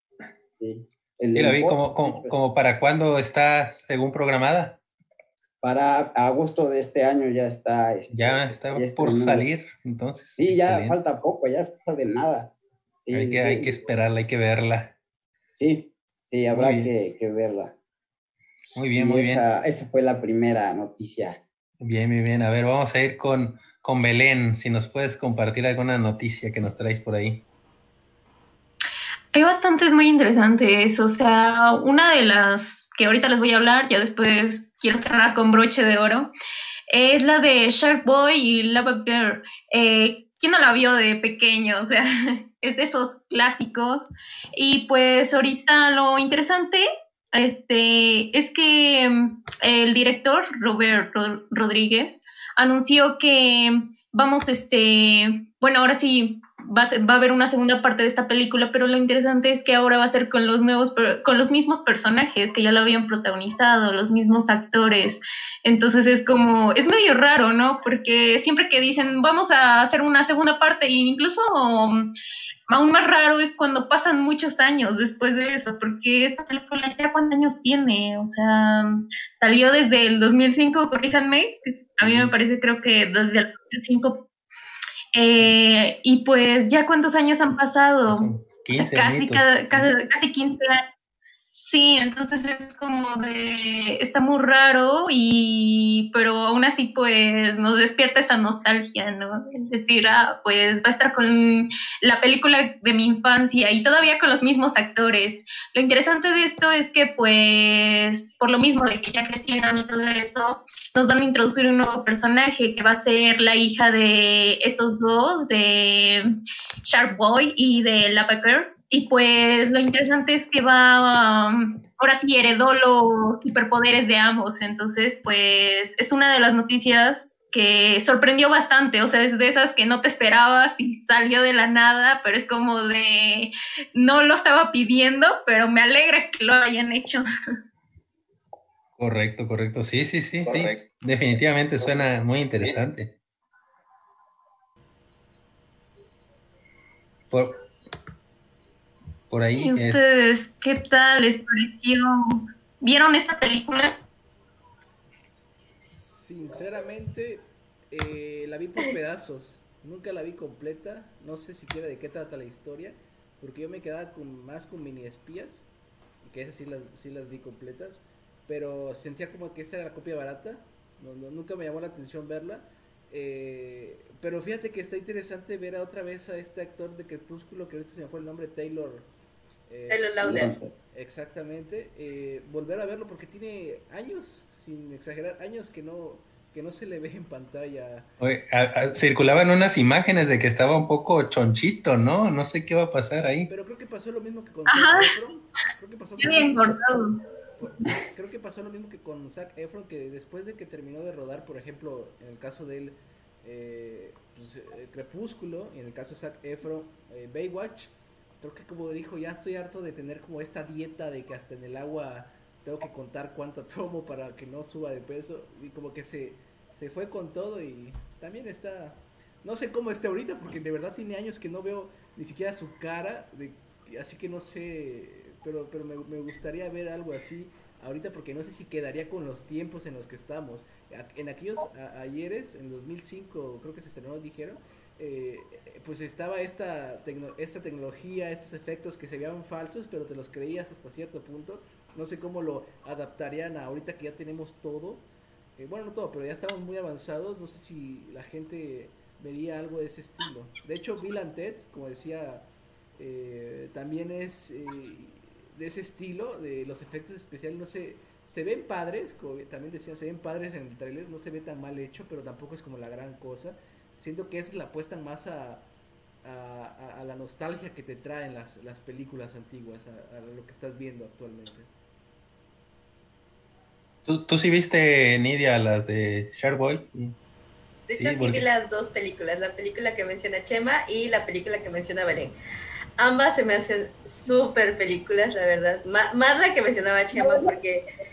Sí, la vi, como, como, para cuándo está según programada? Para agosto de este año ya está. Este, ya está por salir, entonces. Sí, ya falta poco, ya está de nada. hay, que, hay que esperarla, hay que verla. Sí, sí, habrá que, que, verla. Muy bien, muy bien. Esa fue la primera noticia. Bien, muy bien. A ver, vamos a ir con, con Belén. Si nos puedes compartir alguna noticia que nos traes por ahí. Hay bastantes muy interesantes. O sea, una de las que ahorita les voy a hablar, ya después quiero cerrar con broche de oro, es la de Shark Boy y Lava Girl. Eh, ¿Quién no la vio de pequeño? O sea, es de esos clásicos. Y pues ahorita lo interesante este, es que mm, el director Robert Rodríguez anunció que vamos, este, bueno, ahora sí va a, va a, haber una segunda parte de esta película, pero lo interesante es que ahora va a ser con los nuevos, con los mismos personajes que ya lo habían protagonizado, los mismos actores. Entonces es como, es medio raro, ¿no? Porque siempre que dicen, vamos a hacer una segunda parte, e incluso aún más raro es cuando pasan muchos años después de eso, porque esta película ya cuántos años tiene, o sea, salió desde el 2005, corríjanme, a mí me parece creo que desde el 2005, eh, y pues ya cuántos años han pasado, casi, cada, casi 15 años Sí, entonces es como de, está muy raro y, pero aún así pues nos despierta esa nostalgia, ¿no? Es decir, ah, pues va a estar con la película de mi infancia y todavía con los mismos actores. Lo interesante de esto es que pues, por lo mismo de que ya crecieron y todo eso, nos van a introducir un nuevo personaje que va a ser la hija de estos dos, de Sharp Boy y de Lava Girl y pues lo interesante es que va, um, ahora sí heredó los superpoderes de ambos, entonces pues es una de las noticias que sorprendió bastante, o sea, es de esas que no te esperabas y salió de la nada, pero es como de, no lo estaba pidiendo, pero me alegra que lo hayan hecho. Correcto, correcto, sí, sí, sí, sí. definitivamente suena muy interesante. Por, ¿Y ustedes qué tal les pareció? ¿Vieron esta película? Sinceramente, eh, la vi por pedazos. Nunca la vi completa. No sé siquiera de qué trata la historia. Porque yo me quedaba con, más con mini espías. Que esas sí las, sí las vi completas. Pero sentía como que esta era la copia barata. nunca me llamó la atención verla. Eh, pero fíjate que está interesante ver a otra vez a este actor de Crepúsculo, que ahorita se me fue el nombre, Taylor. Eh, Taylor. Exactamente. Eh, volver a verlo porque tiene años, sin exagerar, años que no que no se le ve en pantalla. circulaban unas imágenes de que estaba un poco chonchito, ¿no? No sé qué va a pasar ahí. Pero creo que pasó lo mismo que con Zac Efron. Creo que pasó bien Creo que pasó lo mismo que con Zac Efron, que después de que terminó de rodar, por ejemplo, en el caso de él, eh, pues, eh, Crepúsculo, y en el caso de Zac Efron, eh, Baywatch, creo que como dijo, ya estoy harto de tener como esta dieta de que hasta en el agua tengo que contar cuánto tomo para que no suba de peso, y como que se, se fue con todo y también está, no sé cómo esté ahorita, porque de verdad tiene años que no veo ni siquiera su cara, de, así que no sé, pero, pero me, me gustaría ver algo así ahorita porque no sé si quedaría con los tiempos en los que estamos. En aquellos ayeres, en 2005 creo que se estrenó, dijeron, eh, pues estaba esta, esta tecnología, estos efectos que se veían falsos, pero te los creías hasta cierto punto. No sé cómo lo adaptarían ahorita que ya tenemos todo. Eh, bueno, no todo, pero ya estamos muy avanzados. No sé si la gente vería algo de ese estilo. De hecho, Bill and Ted, como decía, eh, también es de ese estilo, de los efectos especiales, no sé, se ven padres, como también decía, se ven padres en el tráiler, no se ve tan mal hecho, pero tampoco es como la gran cosa. Siento que es la apuestan más a, a, la nostalgia que te traen las, las películas antiguas, a, lo que estás viendo actualmente. ¿Tú, tú sí viste, Nidia, las de Sharkboy? De hecho, sí, vi las dos películas, la película que menciona Chema y la película que menciona Belén. Ambas se me hacen súper películas, la verdad. más la que mencionaba Chema, porque